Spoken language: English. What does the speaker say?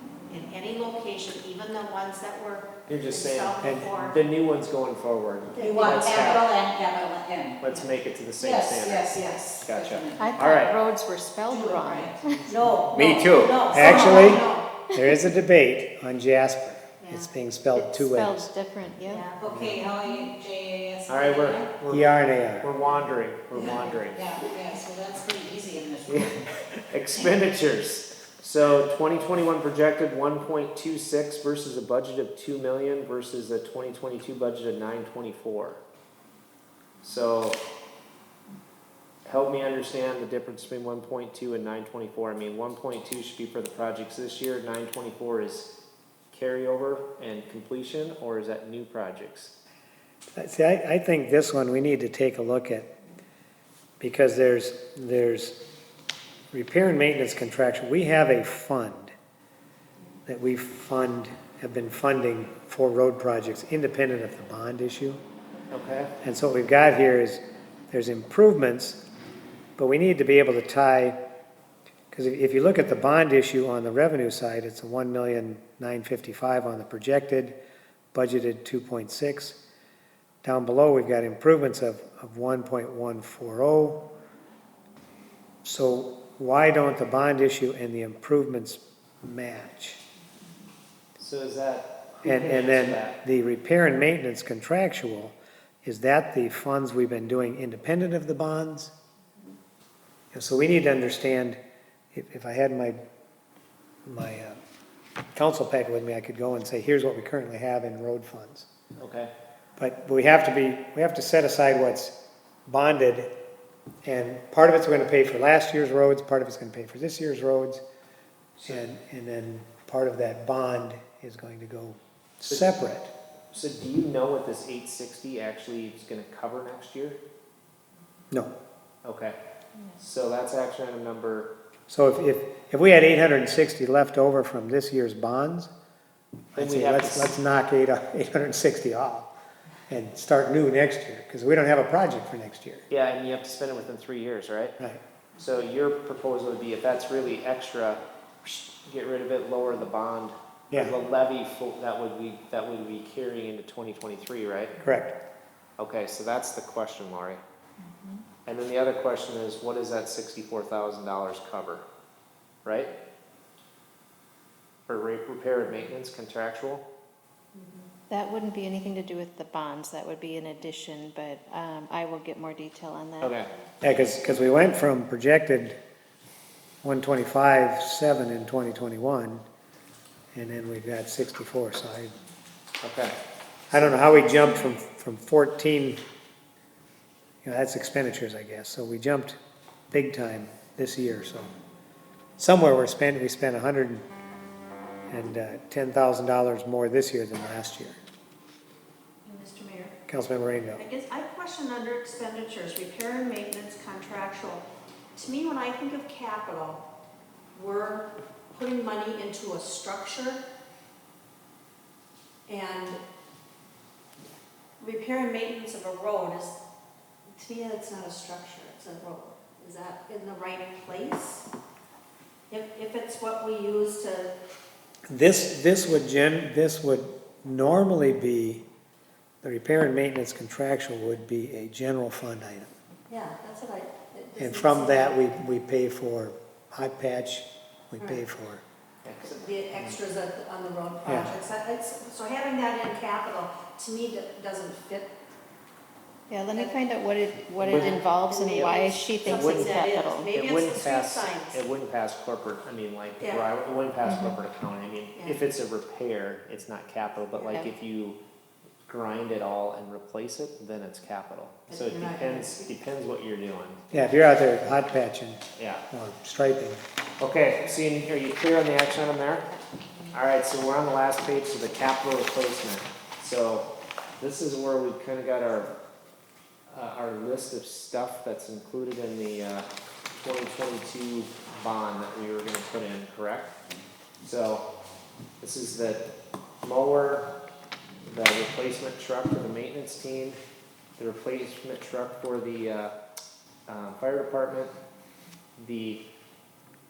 in any location, even the ones that were, You're just saying, Stop before. and the new one's going forward. You want Let's have- capital and capital N. Let's make it to the same Yes, standard. yes, yes. Gotcha. Definitely. I right. thought roads were spelled Do it wrong. right. No. Me no, too. no. Actually- No. There is a debate on Jasper. It's Yeah. being spelled two ways. Spelled different, yeah. yeah. Okay, how are you, J A S? All right, we're, E we're, R and A R. we're wandering, we're wandering. Yeah, yeah, so that's pretty easy in this Yeah. one. Expenditures. So twenty twenty-one projected one point two six versus a budget of two million versus a twenty twenty-two budget of nine twenty-four. So help me understand the difference between one point two and nine twenty-four. I mean, one point two should be for the projects this year, nine twenty-four is carryover and completion, or is that new projects? See, I, I think this one we need to take a look at because there's, there's repair and maintenance contraction. We have a fund that we fund, have been funding for road projects independent of the bond issue. Okay, And so what we've got here is, there's improvements, but we need to be able to tie, because if, if you look at the bond issue on the revenue side, it's a one million nine fifty-five on the projected, budgeted two point six. Down below, we've got improvements of, of one point one four oh. So why don't the bond issue and the improvements match? so is that? who And, can and answer then that? the repair and maintenance contractual, is that the funds we've been doing independent of the bonds? And so we need to understand, if, if I had my, my, uh, council packet with me, I could go and say, here's what we currently have in road funds. Okay. But we have to be, we have to set aside what's bonded, and part of it's gonna pay for last year's roads, part of it's gonna pay for this year's roads, and, and then part of that bond is going to go separate. So do you know what this eight sixty actually is gonna cover next year? No. Okay, so that's action item number, So if, if, if we had eight hundred and sixty left over from this year's bonds, Then I'd we say have to let's, s- let's knock eight, eight hundred and sixty off and start new next year, because we don't have a project for next year. yeah, and you have to spend it within three years, right? Right. So your proposal would be if that's really extra, get rid of it, lower the bond. Yeah. The levy fo- that would be, that would be carrying into twenty twenty-three, right? Correct. Okay, so that's the question, Laurie. And then the other question is, what does that sixty-four thousand dollars cover, right? For re- repair and maintenance contractual? That wouldn't be anything to do with the bonds, that would be an addition, but um, I will get more detail on that. Okay, Yeah, because, we went from projected one twenty-five, seven in twenty twenty-one, and then we've got sixty-four, so I, okay. I don't know how we jumped from, from fourteen, you know, that's expenditures, I guess, so we jumped big time this year, so. Somewhere we're spending, we spent a hundred and uh, ten thousand dollars more this year than last year. Mr. Mayor, Councilmember I Rainville, guess I question under expenditures, repair and maintenance contractual. To me, when I think of capital, we're putting money into a structure. And repair and maintenance of a road is, to me, that's not a structure, it's a road. Is that in the right place? If, if it's what we use to this, this would gen, this would normally be, the repair and maintenance contractual would be a general fund item. Yeah, that's what I. it And doesn't from seem- that, we, we pay for hot patch, we pay for, The extras at the- on the road Yeah. projects, that- that's, so having that in capital, to me, do- doesn't fit. Yeah, let me find out what it, what it Wouldn't- involves and why she thinks Something it's that is. capital. Maybe It it's the wouldn't street pass, signs. it wouldn't pass corporate, I mean, like, Yeah. Mm-hmm. where I- it wouldn't pass corporate accounting, I mean, if Yeah. it's a repair, it's not capital, but like Yeah. if you grind it all and replace it, then it's capital. But So it you're not gonna- depends, depends what you're doing, yeah, if you're out there hot patching yeah. or striping, Okay, seeing, are you clear on the action item there? All right, so we're on the last page, so the capital replacement. So this is where we kind of got our, uh, our list of stuff that's included in the, uh, twenty twenty-two bond that we were gonna put in, correct? So this is the mower, the replacement truck for the maintenance team, the replacement truck for the, uh, uh, fire department, the